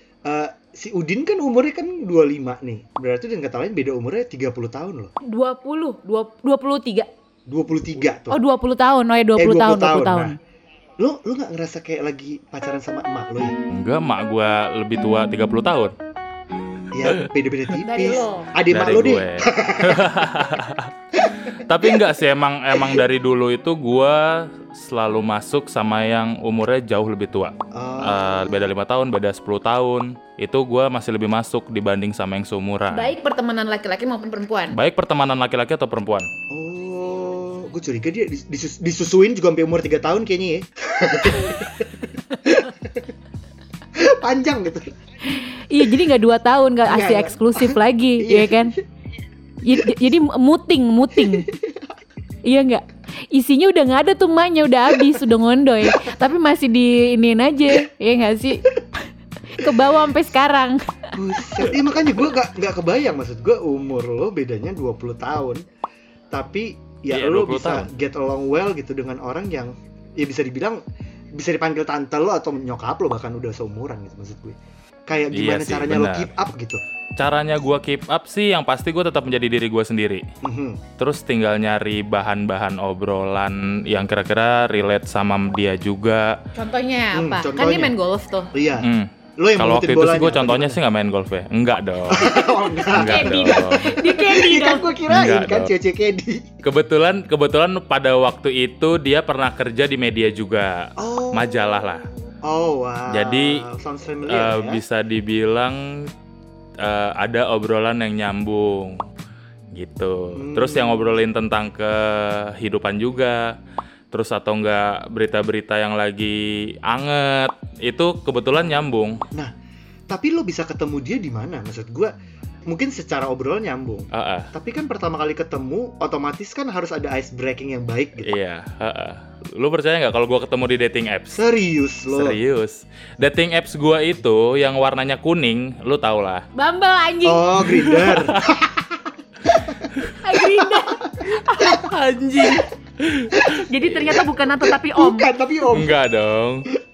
eh, si Udin kan umurnya kan 25 nih. Berarti dengan kata lain beda umurnya 30 tahun loh. 20, 23. 23 tuh. Oh, 20 tahun. Oh ya 20, tahun, 20 tahun. Nah, lo lo nggak ngerasa kayak lagi pacaran sama emak lo ya? Enggak, mak gue lebih tua 30 tahun. Ya beda-beda tipis. Dari lo. Adik emak dari lo deh. gue. Tapi enggak sih emang emang dari dulu itu gue selalu masuk sama yang umurnya jauh lebih tua. Oh. Eh, beda lima tahun, beda 10 tahun. Itu gue masih lebih masuk dibanding sama yang Nah. seumuran. Baik pertemanan laki-laki maupun perempuan. Baik pertemanan laki-laki atau perempuan. Oh, gue curiga dia dis- disus- disusuin juga sampai umur 3 tahun kayaknya ya. Panjang gitu. Iya, jadi nggak dua tahun, nggak Iya, asli iya. eksklusif lagi, Iya. ya kan? Ya, j- Jadi muting, muting. Iya nggak? Isinya udah nggak ada tuh emaknya, udah habis, udah ngondoy. Tapi masih diinin aja, ya nggak sih? Ke bawah sampai sekarang. Buset, iya makanya gue gak, nggak kebayang maksud gue umur lo bedanya 20 tahun Tapi ya Iya, lo 20 bisa get along well gitu dengan orang yang Ya bisa dibilang, bisa dipanggil tante lo atau nyokap lo bahkan udah seumuran gitu maksud gue Kayak Iya gimana sih, caranya lo benar. keep up gitu Caranya gua keep up sih yang pasti gua tetap menjadi diri gua sendiri. Mhm. Terus tinggal nyari bahan-bahan obrolan yang kira-kira relate sama dia juga. Contohnya Hmm, apa? Kan contohnya. dia main golf tuh. Iya, Hmm. lo yang ngumpetin Kalau waktu itu sih bolanya gue apa contohnya gimana? sih nggak main golf ya. Enggak dong. Oh enggak Enggak Candy. dong. Di Iya candy kan dong. gue kirain Enggak kan dong. cece kedi Kebetulan kebetulan pada waktu itu dia pernah kerja di media juga. Oh Majalah lah. Oh wow Jadi, Sounds Eh, familiar ya bisa dibilang eh, ada obrolan yang nyambung gitu. Hmm. Terus yang ngobrolin tentang kehidupan juga. Terus atau enggak berita-berita yang lagi anget itu kebetulan nyambung. Nah, Tapi lo bisa ketemu dia di mana? Maksud gue, mungkin secara obrolan nyambung. Heeh, Tapi kan pertama kali ketemu, otomatis kan harus ada ice breaking yang baik gitu. iya, heeh. Lu percaya nggak kalau gua ketemu di dating apps? Serius lo. Serius. Dating apps gua itu yang warnanya kuning, lu tau lah. Bumble anjing. Oh, grinder. Agrinda. Anjing. Jadi ternyata bukan Nato tapi Om. Bukan, tapi om. Enggak dong.